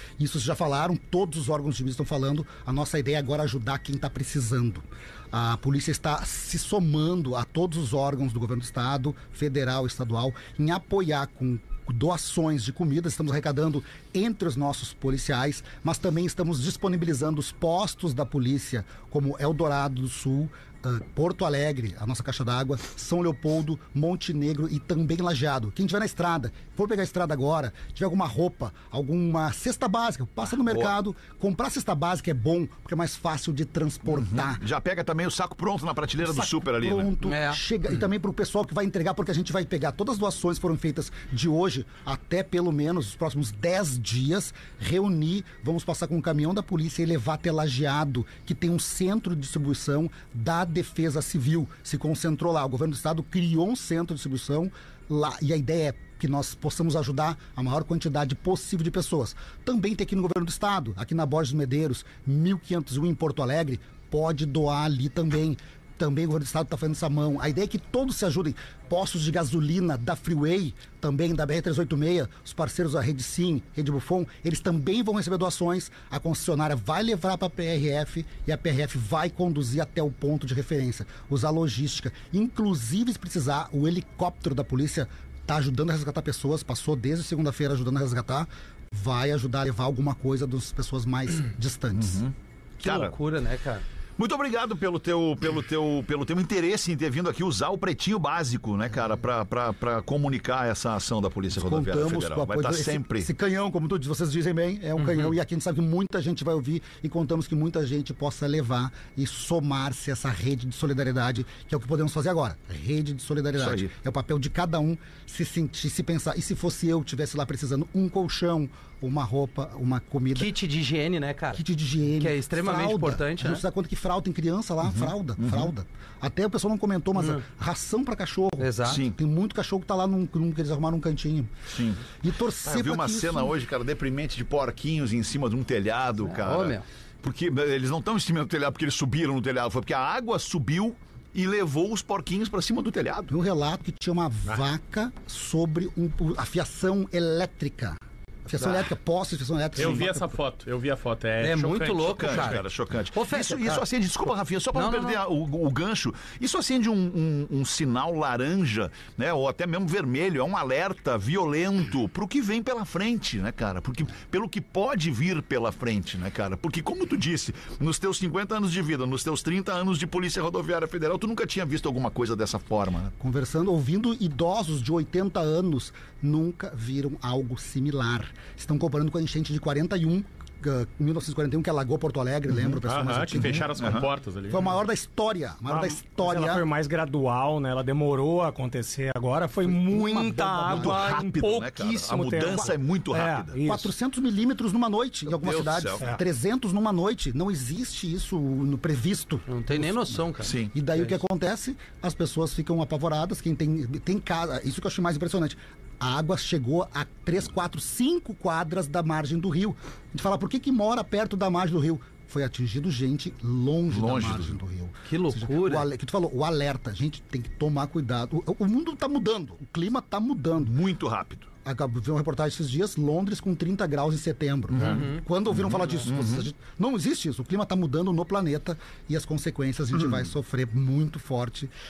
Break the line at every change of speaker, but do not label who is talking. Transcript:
Isso vocês já falaram, todos os órgãos civis estão falando. A nossa ideia é agora ajudar quem está precisando. A polícia está se somando a todos os órgãos do governo do estado, federal, estadual, em apoiar com doações de comida, estamos arrecadando entre os nossos policiais, mas também estamos disponibilizando os postos da polícia, como Eldorado do Sul, ah, Porto Alegre, a nossa caixa d'água, São Leopoldo, Montenegro e também Lajeado. Quem estiver na estrada, for pegar a estrada agora, tiver alguma roupa, alguma cesta básica, passa no mercado, comprar cesta básica é bom, porque é mais fácil de transportar
Já pega também o saco pronto na prateleira do
saco
super ali, né?
pronto,
É.
chega e também pro pessoal que vai entregar porque a gente vai pegar todas as doações que foram feitas de hoje até pelo menos os próximos 10 dias, reunir, vamos passar com o caminhão da polícia e levar até Lajeado, que tem um centro de distribuição da Defesa Civil, se concentrou lá, o governo do estado criou um centro de distribuição lá e a ideia é que nós possamos ajudar a maior quantidade possível de pessoas. Também tem aqui no governo do estado, aqui na Borges dos Medeiros, 1501 em Porto Alegre, pode doar ali também. Também o governo do estado está fazendo essa mão. A ideia é que todos se ajudem. Postos de gasolina da Freeway, também da BR-386, os parceiros da Rede Sim, Rede Bufon, eles também vão receber doações. A concessionária vai levar para a PRF e a PRF vai conduzir até o ponto de referência. Usar logística. Inclusive, se precisar, o helicóptero da polícia está ajudando a resgatar pessoas. Passou desde segunda-feira ajudando a resgatar. Vai ajudar a levar alguma coisa das pessoas mais distantes.
Que
Cara.
loucura, né, cara?
Muito obrigado pelo teu, pelo, teu, pelo teu interesse em ter vindo aqui usar o pretinho básico, né, cara, pra, pra, pra comunicar essa ação da Polícia Rodoviária
contamos com o
Federal. Vai
apoio
estar
do- esse-
sempre. Uhum.
Esse, canhão, como tu, diz, vocês dizem bem, é um canhão e aqui a gente sabe que muita gente vai ouvir e contamos que muita gente possa levar e somar-se a essa rede de solidariedade, que é o que podemos fazer agora. Rede de solidariedade.
Isso aí.
É o papel de cada um se sentir, se pensar. E se fosse eu, tivesse lá precisando um colchão, uma roupa, uma comida.
Kit de higiene, né, cara?
Kit de higiene.
Que é extremamente
fralda.
importante,
A
né?
gente se dá conta que fralda tem criança lá, fralda, fralda. Até o pessoal não comentou, mas ração pra cachorro.
Exato.
Sim.
Tem muito cachorro que tá lá num, num que eles arrumaram um cantinho. Sim. E torcer
Ah, Eu vi
pra
uma
que isso-
cena hoje, cara, deprimente de porquinhos em cima de um telhado,
É,
cara.
ô, meu.
Porque né, eles não estão em cima do telhado porque eles subiram no telhado, foi porque a água subiu e levou os porquinhos pra cima do telhado.
Viu um relato que tinha uma vaca sobre um, a fiação elétrica. A fiação elétrica, posse de fiação elétrica.
Eu
Sim,
vi
vaca-
essa foto, eu vi a foto. É,
É muito
chocante.
louco,
Chocante, cara,
cara.
chocante.
Ô, Fetter,
isso,
cara.
isso acende, desculpa, Rafinha, só pra não,
Não, não,
perder a- O, o gancho. Isso acende um, um- um sinal laranja, né? Ou até mesmo vermelho, é um alerta violento pro que vem pela frente, né, cara? Porque, pelo que pode vir pela frente, né, cara? Porque, como tu disse, nos teus 50 anos de vida, nos teus 30 anos de Polícia Rodoviária Federal, tu nunca tinha visto alguma coisa dessa forma, né?
conversando, ouvindo idosos de 80 anos, nunca viram algo similar. Estão comparando com a enchente de 41, eh, 1941, que alagou Porto Alegre, lembra? o pessoal mais
Aham, que
antigo?
fecharam as comportas ali.
Foi a maior da história, a maior da história.
Ela foi mais gradual, né? Ela demorou a acontecer agora. Foi, muita
bomba, muito
água
rápido,
em
né, cara? A
pouquíssimo tempo.
mudança é muito rápida.
isso.
400 milímetros numa noite em algumas
Deus do
cidades,
céu.
300 numa noite. Não existe isso no previsto.
Não tem nem noção, cara.
Sim.
E daí o que acontece? As pessoas ficam apavoradas. Quem tem, tem casa. Isso que eu achei mais impressionante. A água chegou a 3, 4, 5 quadras da margem do rio. A gente fala, por que, que mora perto da margem do rio? Foi atingido gente longe,
Longe
da
do
margem do rio.
Que
Ou seja,
loucura.
o ale- que tu falou, o alerta. A gente tem que tomar cuidado. O, o mundo tá mudando. O clima tá mudando.
Muito rápido.
Acabou de ver uma reportagem esses dias, Londres com 30 graus em setembro.
Uhum.
Uhum. Quando ouviram falar disso? vocês- a gente- não existe isso. O clima está mudando no planeta e as consequências a
Uhum.
gente vai sofrer muito forte.